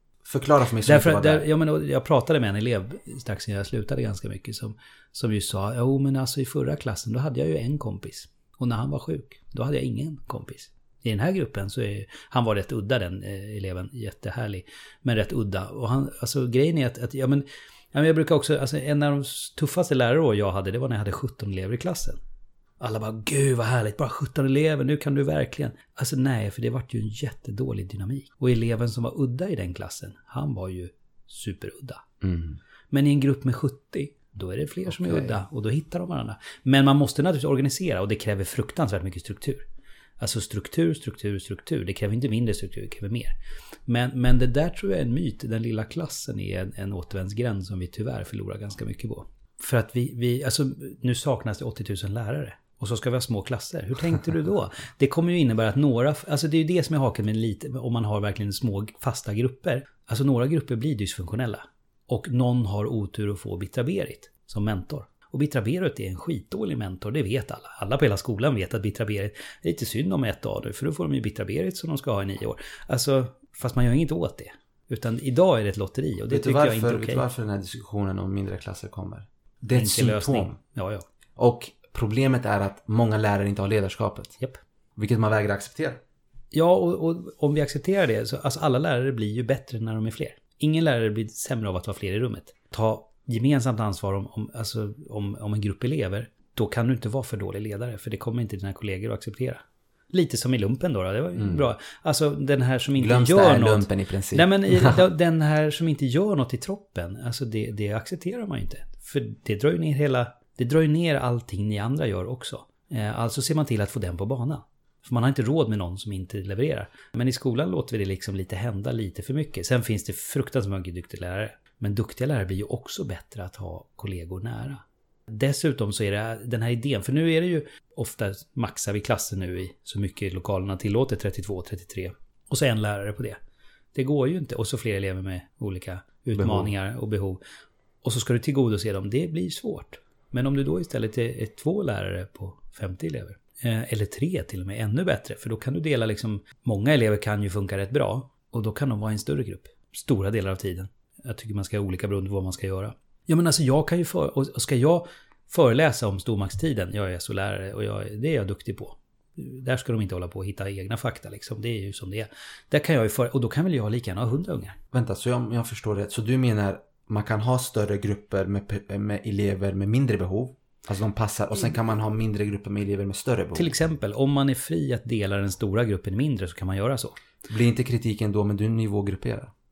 Förklara för mig Därför, det där, är. ja, men, jag pratade med en elev strax innan jag slutade ganska mycket som, som ju sa, jo men alltså i förra klassen då hade jag ju en kompis. Och när han var sjuk, då hade jag ingen kompis. I den här gruppen så är han var rätt udda den eh, eleven, jättehärlig. Men rätt udda. Och han, alltså grejen är att, att ja men, ja, men jag brukar också, alltså en av de tuffaste lärarår jag hade, det var när jag hade 17 elever i klassen. Alla bara, gud vad härligt, bara 17 elever, nu kan du verkligen. Alltså nej, för det vart ju en jättedålig dynamik. Och eleven som var udda i den klassen, han var ju superudda. Mm. Men i en grupp med 70, då är det fler som är udda och då hittar de varandra. Men man måste naturligtvis organisera och det kräver fruktansvärt mycket struktur. Alltså struktur, struktur, struktur. Det kräver inte mindre struktur, det kräver mer. Men, men det där tror jag är en myt. Den lilla klassen är en, en återvändsgränd som vi tyvärr förlorar ganska mycket på. För att vi, vi, alltså nu saknas det 80 000 lärare. Och så ska vi ha små klasser. Hur tänkte du då? Det kommer ju innebära att några, alltså det är ju det som är haken med lite, om man har verkligen små fasta grupper. Alltså några grupper blir dysfunktionella. Och någon har otur att få Bittra Berit som mentor. Och Bittra Berit är en skitdålig mentor, det vet alla. Alla på hela skolan vet att Bittra Berit är lite synd om ett av för då får de ju Bittra Berit som de ska ha i nio år. Alltså, fast man gör inget åt det. Utan idag är det ett lotteri och det Vet tycker jag inte är varför, okej. vet du varför den här diskussionen om mindre klasser kommer? Det är ett symptom. lösning. Ja, ja. Och problemet är att många lärare inte har ledarskapet. Japp. Vilket man vägrar acceptera. Ja, och, och om vi accepterar det så alltså alla lärare blir ju bättre när de är fler. Ingen lärare blir sämre av att vara fler i rummet. Ta gemensamt ansvar om, om, alltså, om, om en grupp elever. Då kan du inte vara för dålig ledare, för det kommer inte dina kollegor att acceptera. Lite som i lumpen då, då. det var ju bra. Alltså den här som inte Glöms gör något. lumpen i princip. Nej men den här som inte gör något i troppen, alltså det, det accepterar man ju inte. För det drar ju ner hela, det drar ju ner allting ni andra gör också. Eh, alltså ser man till att få den på banan. För man har inte råd med någon som inte levererar. Men i skolan låter vi det liksom lite hända lite för mycket. Sen finns det fruktansvärt mycket duktiga lärare. Men duktiga lärare blir ju också bättre att ha kollegor nära. Dessutom så är det den här idén, för nu är det ju ofta maxar vi klasser nu i så mycket lokalerna tillåter, 32, 33. Och så en lärare på det. Det går ju inte. Och så fler elever med olika utmaningar och behov. Och så ska du tillgodose dem. Det blir svårt. Men om du då istället är, är två lärare på 50 elever. Eh, eller tre till och med, ännu bättre. För då kan du dela liksom... Många elever kan ju funka rätt bra. Och då kan de vara i en större grupp. Stora delar av tiden. Jag tycker man ska ha olika beroende på vad man ska göra. Ja men alltså jag kan ju för... Och ska jag föreläsa om stormaktstiden, jag är SO-lärare och jag, det är jag duktig på. Där ska de inte hålla på och hitta egna fakta liksom. Det är ju som det är. Där kan jag ju för, och då kan väl jag lika gärna ha hundra ungar. Vänta, så jag, jag förstår det. Så du menar man kan ha större grupper med, med elever med mindre behov? Alltså de passar. Och sen kan man ha mindre grupper med elever med större behov. Till exempel, om man är fri att dela den stora gruppen mindre så kan man göra så. Blir inte kritiken då, men du nivågrupperar?